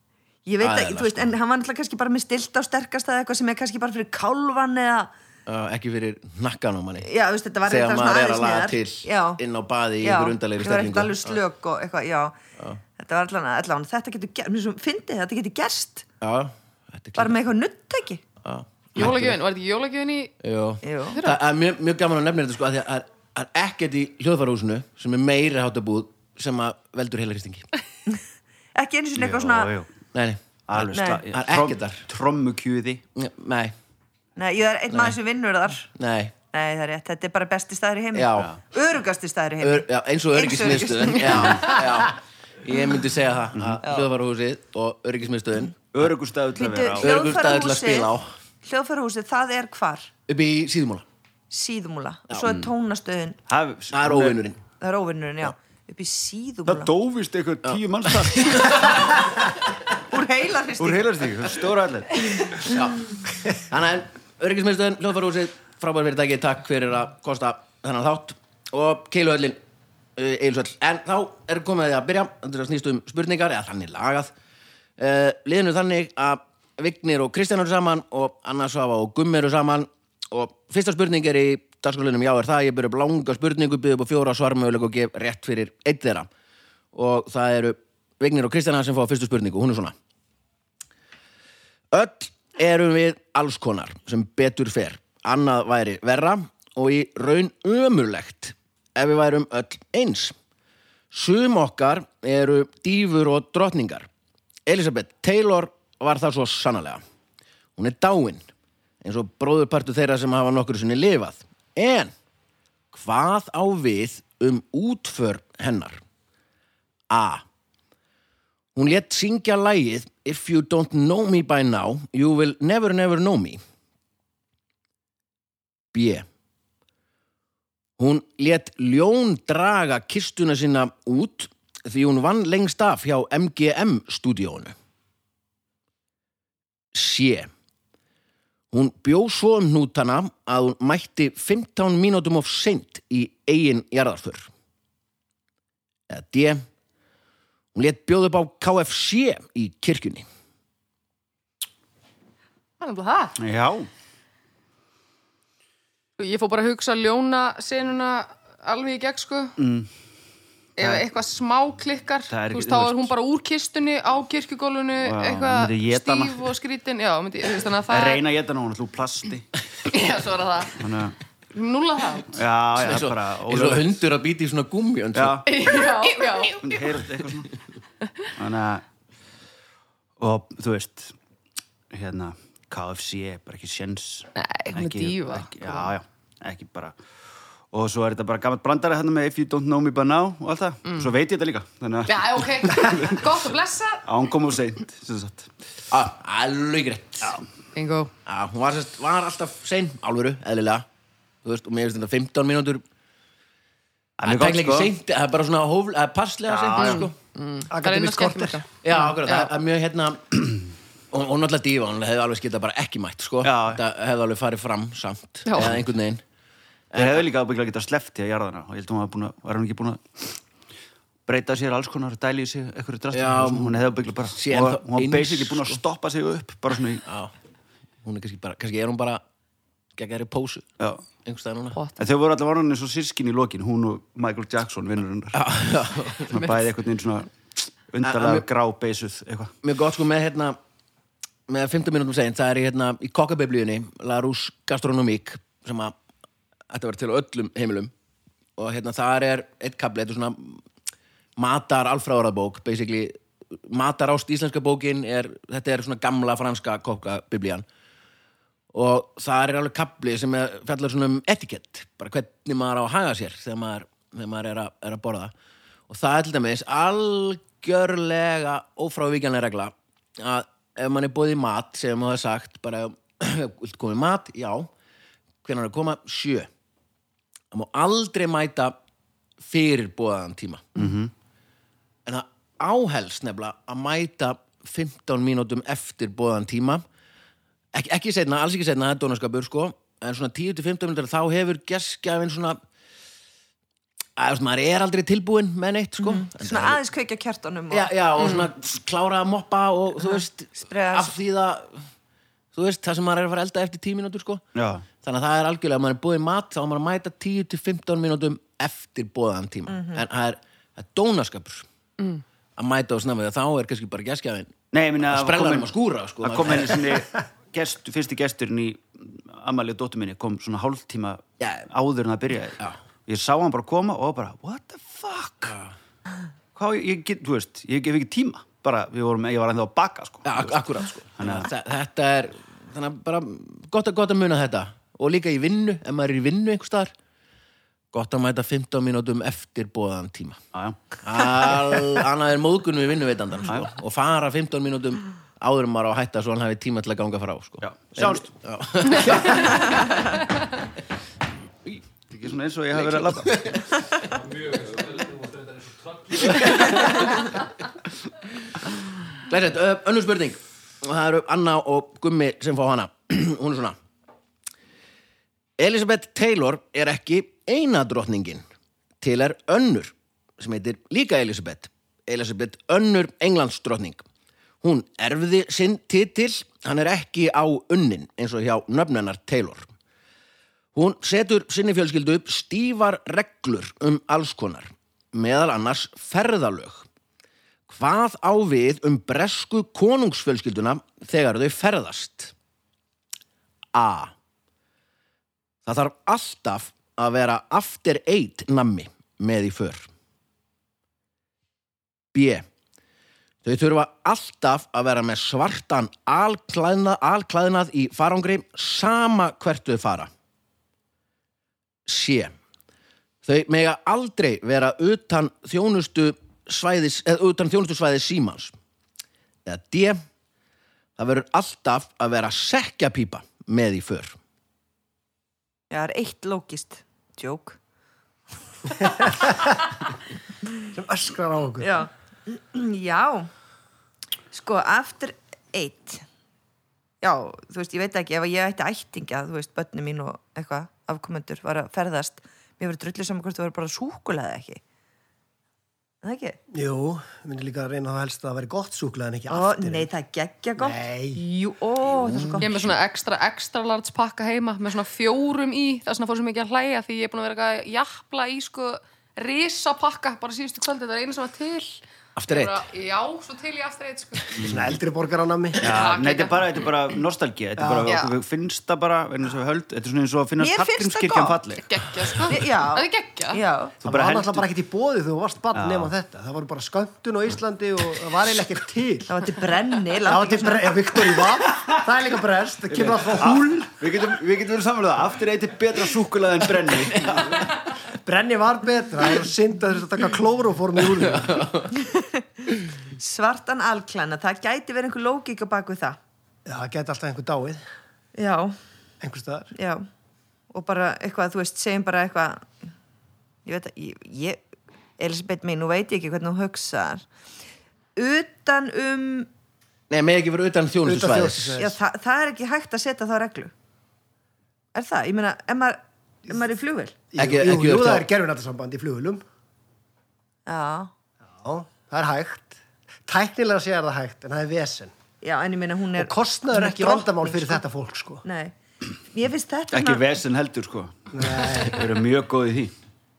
Ég veit ekki, Aðeins, þú veist, en hann var náttúrulega kannski bara með stilt á sterkast eða eitthvað sem er kannski bara fyrir kálvan eða, uh, ekki fyrir nakkan á manni já, þú veist, þetta var þegar eitthvað maður er aðeins að laga neðar. til já. inn á baði í Já, einhver undarlegri þetta var ekkert alveg stellingu slök og eitthvað, já. Þetta var allan, allan, þetta getur gerst, mér svo fyndið, þetta getur gerst, já, þetta er bara með eitthvað nuttæki. klart Jólagjöfin, var þetta ekki jólagjöfin í... Jú. það er mjög, mjög gaman að nefna þetta sko af því að það er- það er ekkert í hljóðfarúsinu sem er meira hátabúð sem að veldur heilarýstingi Ekki einu sinni eitthvað svona, nei, nei, Alveg Nei. slag. Það er ekkert þar. Trommukjúði. nei, nei, ég er einn maður sem vinnur þar. nei Nei, það er rétt, þetta er bara besti staður í heimi. Já. Öruggasti staður í heimi. Ör, já, eins og Eins og öryggismiðstöðin já, já, ég myndi segja það Mhm. að hljóðfarúsið og öryggismiðstöðin Örugustæðu til að Bíddu, vera á. Bíddu. Öruggur staður til að hljóðfærahúsið- spila á. Hljóðfærahúsið, það er hvar? upp í síðumóla, Síðumúla. Svo er tónastöðin Það það er óvinnurinn Það er óvinnurinn, já. Upp í Það síðumúla. dófist eitthvað tíu manns þar Úr heilarist. úr heilarstík, stóra allir. Já. Þannig að öryggismiðstöðin, hljóðfarúsið, frábær fyrirtæki, takk fyrir að kosta þennan þátt og keiluhöllin, uh, eilsöll. En þá er komið að því að byrja, þannig að snýst um spurningar, eða þannig lagað. Uh, liðinu þannig að Vignir og Kristján eru saman og Anna Svafa og Gummi eru saman og fyrsta spurning er í dagskólinum Já er það, ég byrja upp langa spurningu, byrja upp á fjóra svarmöguleg og gef rétt fyrir eitt þeirra. Og það eru Vignir og Kristjana sem fá fyrstu spurningu, hún er svona. Öll erum við alls konar sem betur fer. Annað væri verra og í raun ömurlegt ef við værum öll eins. Sum okkar eru dýfur og drottningar. Elisabeth Taylor var það svo sannlega. Hún er dáin, eins og bróðurpartu þeirra sem hafa nokkur sinni lifað. En hvað á við um útför hennar? A. Hún létt syngja lagið If you don't know me by now, you will never never know me. B. Hún létt ljón draga kistuna sína út því hún vann lengst af hjá MGM stúdíónu. C. sé. Hún bjó svo um hnútana að hún mætti 15 mínútum of seint í eigin jarðarför. Eða D. Hún let bjóð upp á KFC í kirkjunni. Það er nefnilega það. Sko, Já, Ég fór bara að hugsa ljóna senuna alveg í gegn, sko. Mm. Ef eitthvað smá klikkar, Það er þú veist, ekki- þá þú er veist- hún bara úr kistunni á kirkugólunu, Já, eitthvað myndi éta hana. stíf og skrítin. Já, myndi, þú veist, þannig að það það... reyna ég þetta nú, hún er þú plasti. Já, svo er það. Þannig að, Núla það. já, já, Eins og- bara eins og hundur að býti í svona gummi. Já, já, já. hún heyrði eitthvað svona. Þannig að, og þú veist, hérna, KFC er bara ekki sjens. Nei, hún er Ekki- dífa. ekki- Já, já, ekki bara. Og svo er þetta bara gammalt brandara hérna með If you don't know me by now og allt það. Svo veit ég þetta líka, þannig að Já, ok. Gott að blessa. án kom og seint, sem sagt. Ah, alveg greitt. Já. Bingo. Já, hún var, sest, var alltaf sein, alvöru, eðlilega Þú veist, og mér finnst þetta 15 mínútur er Það gott, er ekki sko. seint, það er bara svona hófl, það er passlega Já, já. seint, sko Það er Akademísk einn að korter. skemmta. Já, okkur, það er mjög hérna og og náttúrulega dífa, hún hefði alveg skitað bara ekki mætt, sko Já. Það hefði alveg farið fram samt, Já. eða einhvern veginn Þeir hefðu líka ábyggilega getað slefti að jarðana og ég held að hún var, búin að, var hún ekki búin að breyta sér alls konar, dæli í sig eitthvað drastur, Já, hún hefði ábyggilega bara sé hún var, ennþá hún var eins, basically búin að sko. stoppa sig upp bara svona í, Já, hún er kannski bara, kannski er hún bara geggjari pósu, já einhvers staðar núna What? en þau voru allavega orðin eins og sískin í lokin hún og Michael Jackson vinnur hennar svona bæði einhvern veginn svona undarlega grá beisuð eitthvað mjög gott sko með hérna með 15 mínútum segint, það er í hérna í kokkabiblíunni, La Rousse Gastronomique sem að þetta verður til á öllum heimilum og hérna þar er eitt kabli, þetta er svona matar alfráðarabók, basically matar ást íslenska bókin er, þetta er svona gamla franska kokkabiblían og þar er alveg kabli sem er, fjallar svona um etikett bara hvernig maður á að haga sér þegar maður, þegar maður er, að, er að borða og það er til dæmis algjörlega ófrávíkjanlega regla að ef mann er búið í mat sem þú hefur sagt bara vilt komið mat, já hvernig er að koma, sjö það má aldrei mæta fyrir búðaðan tíma -hmm. en það áhelst nefnilega að mæta 15 mínútum eftir búðaðan tíma ekki, ekki setna, alls ekki setna, það er dónaskapur sko, en svona 10-15 minnir þá hefur geskjafinn svona að þú veist, maður er aldrei tilbúinn með neitt sko en, Svona aðeins kveikja kjartanum já, og... já, og svona klára að moppa og þú veist, Spreða af því það þú veist, það sem maður er að fara að elda eftir 10 mínútur sko já, þannig að það er algjörlega, ef maður er búið í mat þá á maður að mæta 10-15 mínútum eftir búðan tíma, en það er, það er dónaskapur að mæta og snemma því að þá er kannski bara geskjafinn nei, ég minna Það sprellar um að skúra, sko. að kom henni sinni gest, fyrsti gesturinn í Amalíu dóttur minni kom svona hálftíma Já. áður en það byrjaði Já. ég sá hann bara koma og bara what the fuck hvað, ég- ég get, þú veist, ég gef ekki tíma bara, við vorum, ég var ennþá að baka sko. Ja, ak akkurat sko Þannig að- Þa- Þetta er þannig að bara gott að, gott að muna þetta og líka í vinnu, ef maður er í vinnu einhvers staðar gott að mæta 15 mínútum eftir bóðan tíma já, já. Al, annað er móðgunum í vinnuveitandan sko, og fara 15 mínútum áður en maður á að hætta svo hann hafi tíma til að ganga frá sko. Já. Sjáumst. Já. Það er ekki svona eins og ég hef verið að labba Glæsilegt, ö, önnur spurning og það eru Anna og Gummi sem fá hana hún er svona Elizabeth Taylor er ekki eina drottningin til er önnur sem heitir líka Elizabeth Elizabeth önnur Englands drottning hún erfði sinn titil hann er ekki á unnin eins og hjá nöfnennar Taylor Hún setur sinni fjölskyldu upp stífar reglur um alls konar, meðal annars ferðalög. Hvað á við um bresku konungsfjölskylduna þegar þau ferðast? A. Það þarf alltaf að vera after eight nammi með í för. B. Þau þurfa alltaf að vera með svartan alklæðnað, alklæðnað í farangri sama hvert þau fara sé þau mega aldrei vera utan þjónustu svæðis eða utan þjónustu svæðis símans eða D það verður alltaf að vera sekkjapípa með í för Já, það er eitt lókist Jók sem öskrar á okkur. Já Já Sko, after eight já, þú veist, ég veit ekki ef ég ætti ættingja, þú veist, bönni mín og eitthvað, afkomendur, var að ferðast mér verið drullu saman hvort þú verið bara súkulega eða ekki Er það ekki? Jú, myndi líka að reyna þá helst að það væri gott súklað en ekki Ó, aftur. nei, það geggja gott Nei. Jú, ó, það er svo gott Ég er með svona ekstra, ekstra large pakka heima með svona fjórum í, það er svona fór sem ekki að hlæja því ég er búin að vera eitthvað að jafla í sko risapakka bara síðustu kvöldi það er einu sem var til Aftur Ég bara, eitt. Já, svo til í aftur eitt sko Svona eldri borgaranami. Já, Já, nei, þetta geggjað. er bara, þetta er bara nostalgía, þetta er bara, Já. okkur við finnst það bara, vegna þess að við höld, þetta er svona eins og að Mér finnst finnast það Hallgrímskirkjan gott. falleg. Gekkja sko Já. Það er gekkja Já, Þú Það bara var heldur- alltaf bara ekkert í bóði þú varst barn Já. nema þetta. Það voru bara sköndun á Íslandi og það var eiginlega ekkert til. það var til brenni Já, láttu þetta ekki er bara, já, Viktor í vatn, það er líka brest, það kemur alltaf Ah. húl. Við getum, við getum verið samanlega, aftur eitt er betra súkulað en brenni. Brenni var betra, það er synd að þess að taka klóróformi úr því. svona svartan alklæna, það gæti verið einhver lógík á baku það Já, það gæti alltaf einhver dáið, Já, einhver staðar. já og bara eitthvað, þú veist, segjum bara eitthvað ég veit að ég, ég, Elisabeth mín, nú veit ég ekki hvernig hún hugsar utan um Nei, með ekki vera utan Utan þjónustusvæðis þjóðsins. já, það, það er ekki hægt að setja þá reglu er það, ég meina ef maður, ef maður er í flugvél Ekki- Jú, ekki jú, upp það þá. er gerfinatarsamband í flugulum. já, Já, það er hægt. Tæknilega sé það hægt, en það er vesen. já, en ég meina hún er Og kostnaður hún ekki drottning, vandamál fyrir sko. þetta fólk, sko. nei, ég finnst þetta Ekki svona- vesen heldur, sko. Nei. Við erum mjög góðið því.